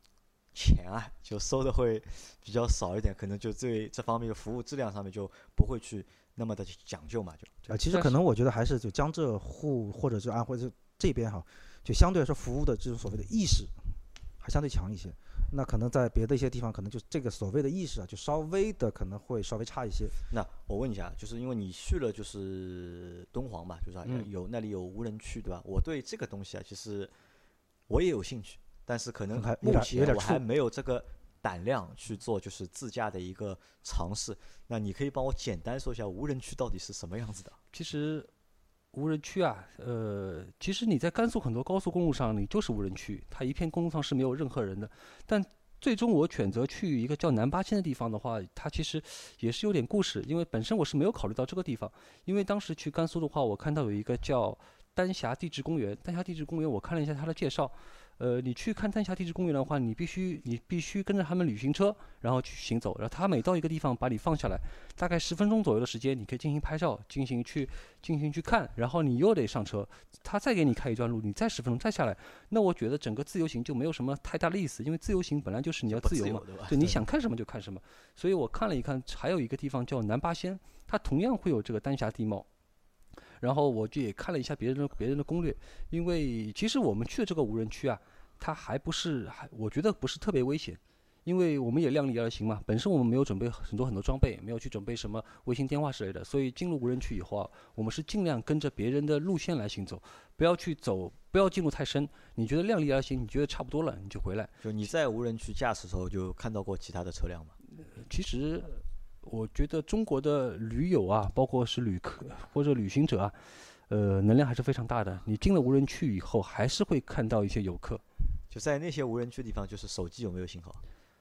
钱啊就收的会比较少一点，可能就对这方面的服务质量上面就不会去那么的讲究嘛，就啊，其实可能我觉得还是就江浙沪或者是安徽这这边哈，就相对来说服务的这种所谓的意识还相对强一些。那可能在别的一些地方，可能就这个所谓的意识啊，就稍微的可能会稍微差一些。那我问一下，就是因为你去了就是敦煌嘛，就是有那里有无人区，对吧？我对这个东西啊，其实我也有兴趣，但是可能还目前我还没有这个胆量去做就是自驾的一个尝试。那你可以帮我简单说一下无人区到底是什么样子的？其实无人区啊，呃，其实你在甘肃很多高速公路上，你就是无人区，它一片公路上是没有任何人的。但最终我选择去一个叫南八仙的地方的话，它其实也是有点故事，因为本身我是没有考虑到这个地方，因为当时去甘肃的话，我看到有一个叫丹霞地质公园，丹霞地质公园我看了一下它的介绍。呃，你去看丹霞地质公园的话，你必须你必须跟着他们旅行车，然后去行走，然后他每到一个地方把你放下来，大概十分钟左右的时间，你可以进行拍照，进行去进行去看，然后你又得上车，他再给你开一段路，你再十分钟再下来。那我觉得整个自由行就没有什么太大的意思，因为自由行本来就是你要自由嘛，对你想看什么就看什么。所以我看了一看，还有一个地方叫南八仙，它同样会有这个丹霞地貌。然后我就也看了一下别人的别人的攻略，因为其实我们去的这个无人区啊，它还不是还我觉得不是特别危险，因为我们也量力而行嘛。本身我们没有准备很多很多装备，没有去准备什么卫星电话之类的，所以进入无人区以后啊，我们是尽量跟着别人的路线来行走，不要去走，不要进入太深。你觉得量力而行，你觉得差不多了，你就回来。就你在无人区驾驶的时候，就看到过其他的车辆吗？其实，我觉得中国的驴友啊，包括是旅客或者旅行者啊，呃，能量还是非常大的。你进了无人区以后，还是会看到一些游客。就在那些无人区地方，就是手机有没有信号？